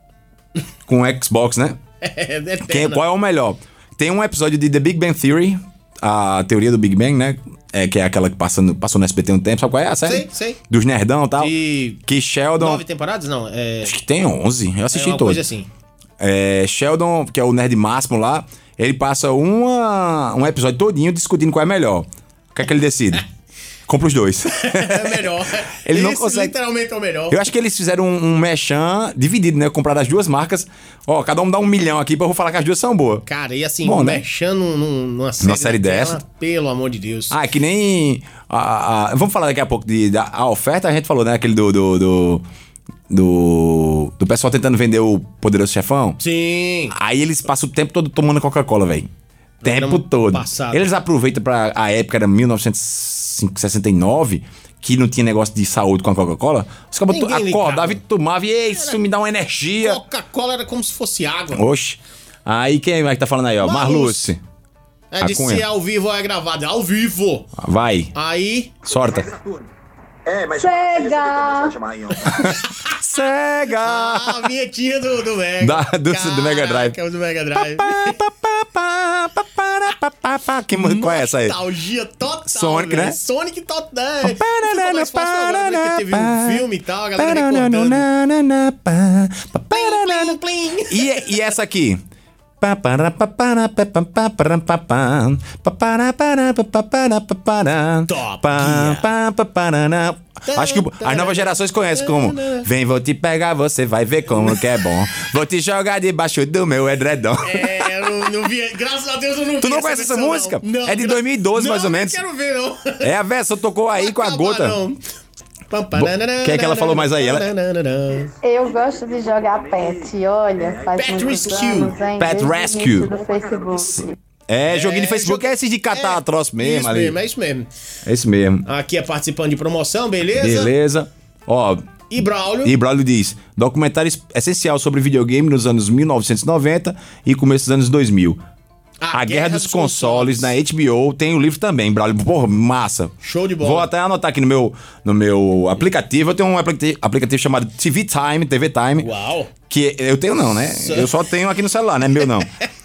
com o Xbox, né? É, é eterna. Quem, qual é o melhor? Tem um episódio de The Big Bang Theory, a teoria do Big Bang, né? É, que é aquela que passa no- passou no SBT um tempo, sabe qual é a série? Sei, sei. Dos nerdão e tal. De Que Sheldon... Nove temporadas? Não, é. Acho que tem 11, eu É assisti uma todos. coisa assim. É, Sheldon, que é o nerd máximo lá, ele passa uma, um episódio todinho discutindo qual é melhor. O que é que ele decide? Compra os dois. É melhor. Ele não Isso consegue- Literalmente é o melhor. Eu acho que eles fizeram um, um merchan dividido, né? Compraram as duas marcas. Ó, cada um dá um milhão aqui pra eu falar que as duas são boas. Cara, e assim, Bom, né? mexendo num- numa série, série daquela, dessa. Pelo amor de Deus. Ah, que nem. A, a- vamos falar daqui a pouco de, da a oferta, a gente falou, né? Aquele do. Do, do, do, do pessoal tentando vender o poderoso chefão. Sim. Aí eles passam o tempo todo tomando Coca-Cola, velho. Tempo Programa todo. passado. Eles aproveitam pra. A época era 1969, que não tinha negócio de saúde com a Coca-Cola. Os caras Ninguém ligava. acordavam e tomavam, e "Ei, isso me dá uma energia. Coca-Cola era como se fosse água. Oxe. Aí quem mais que tá falando aí, ó? Marluce. Marluce. é de Cunha. ser ao vivo ou é gravado. Ao vivo. Vai. Aí, Sorta. É, mas. Chega! Cega! a vinhetinha do, do Mega. Ah. Da- do- do Mega Drive. Caraca, do Mega Drive. Quem, qual é essa aí? Nostalgia total. Sonic, velho. né? Oh, Sonic total. Ficou mais fácil agora, né? Porque teve um filme e tal, a galera recordando. Plim, plim, plim. E, e essa aqui? Top Acho que as novas gerações conhecem como Vem, vou te pegar, você vai ver como que é bom Vou te jogar debaixo do meu edredom É, eu não, não vi. Graças a Deus eu não Tu vi. não conhece essa versão, música? Não. É de gra- 2012 mais ou menos. Não, não quero ver, não. É a versão, tocou aí com a Acabar, gota não. Quem é que ela falou mais aí? Ela- Eu gosto de jogar pet, olha, faz Pet muitos Rescue. anos, hein? Pet desde o início Rescue. Do Facebook. É, joguinho de É, Facebook, jo- é esse de catar É, a troço mesmo isso ali mesmo, é isso mesmo. É isso mesmo Aqui é participando de promoção, beleza? Beleza. Ó, E Braulio. e Braulio diz: documentário es- essencial sobre videogame nos anos 1990 e começo dos anos 2000. A, Guerra, dos, Consoles, na HBO, tem o livro também, Braulio. Porra, massa. Show de bola. Vou até anotar aqui no meu, no meu aplicativo. Eu tenho um aplica- aplicativo chamado TV Time, TV Time. Uau. Que eu tenho não, né? Eu só tenho aqui no celular, né? Meu não.